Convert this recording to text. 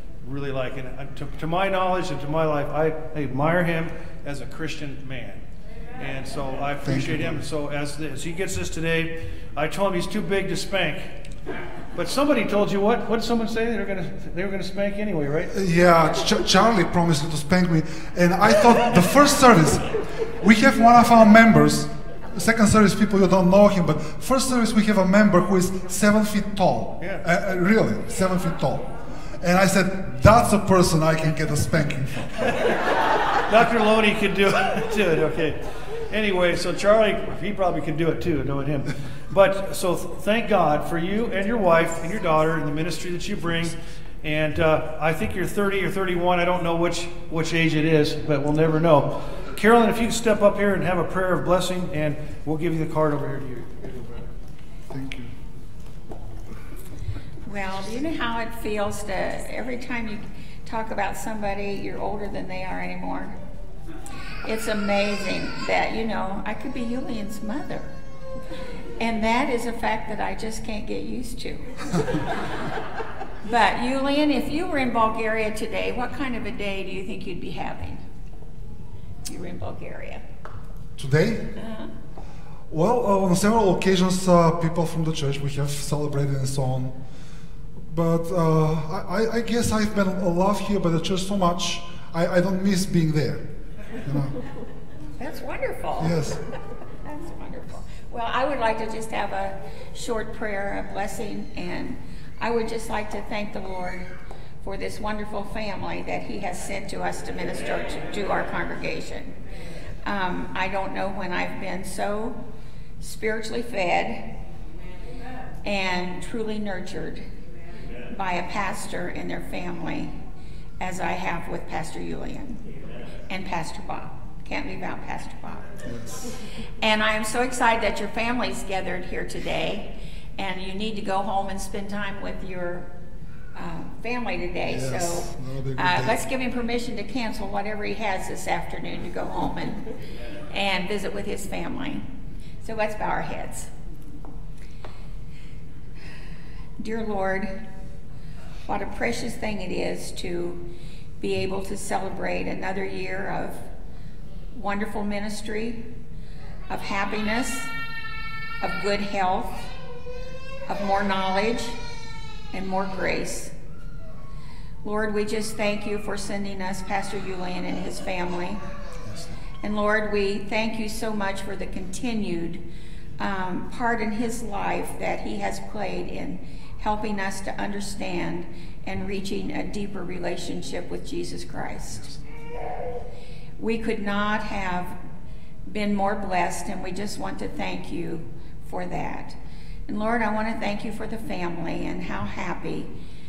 really like it. To, to my knowledge and to my life, I, I admire him as a Christian man. And so I appreciate him. So as, as he gets this today, I told him he's too big to spank. But somebody told you what? What did someone say? They were gonna they were gonna spank anyway, right? Yeah, Ch- Charlie promised to spank me, and I thought the first service, we have one of our members. Second service, people you don't know him, but first service we have a member who is seven feet tall. Yeah. Uh, uh, really, seven feet tall. And I said, that's a person I can get a spanking from. Dr. Loney can do it. do it. Okay. Anyway, so Charlie, he probably can do it too, knowing him. But so thank God for you and your wife and your daughter and the ministry that you bring. And uh, I think you're 30 or 31. I don't know which which age it is, but we'll never know. Carolyn, if you step up here and have a prayer of blessing, and we'll give you the card over here to you. Thank you. Well, do you know how it feels to every time you talk about somebody, you're older than they are anymore? It's amazing that, you know, I could be Julian's mother. And that is a fact that I just can't get used to. but, Julian, if you were in Bulgaria today, what kind of a day do you think you'd be having? If you were in Bulgaria. Today? Uh-huh. Well, uh, on several occasions, uh, people from the church we have celebrated and so on. But uh, I, I guess I've been loved here by the church so much, I, I don't miss being there. You know? That's wonderful. Yes. That's wonderful. Well, I would like to just have a short prayer, a blessing, and I would just like to thank the Lord for this wonderful family that He has sent to us to minister to, to our congregation. Um, I don't know when I've been so spiritually fed and truly nurtured by a pastor and their family as I have with Pastor Julian and Pastor Bob. Can't leave out Pastor Bob. Yes. And I am so excited that your family's gathered here today, and you need to go home and spend time with your uh, family today. Yes, so that'll be a good uh, let's give him permission to cancel whatever he has this afternoon to go home and and visit with his family. So let's bow our heads. Dear Lord, what a precious thing it is to be able to celebrate another year of wonderful ministry, of happiness, of good health, of more knowledge, and more grace. Lord, we just thank you for sending us Pastor Julian and his family. And Lord, we thank you so much for the continued um, part in his life that he has played in helping us to understand and reaching a deeper relationship with Jesus Christ. We could not have been more blessed, and we just want to thank you for that. And Lord, I want to thank you for the family and how happy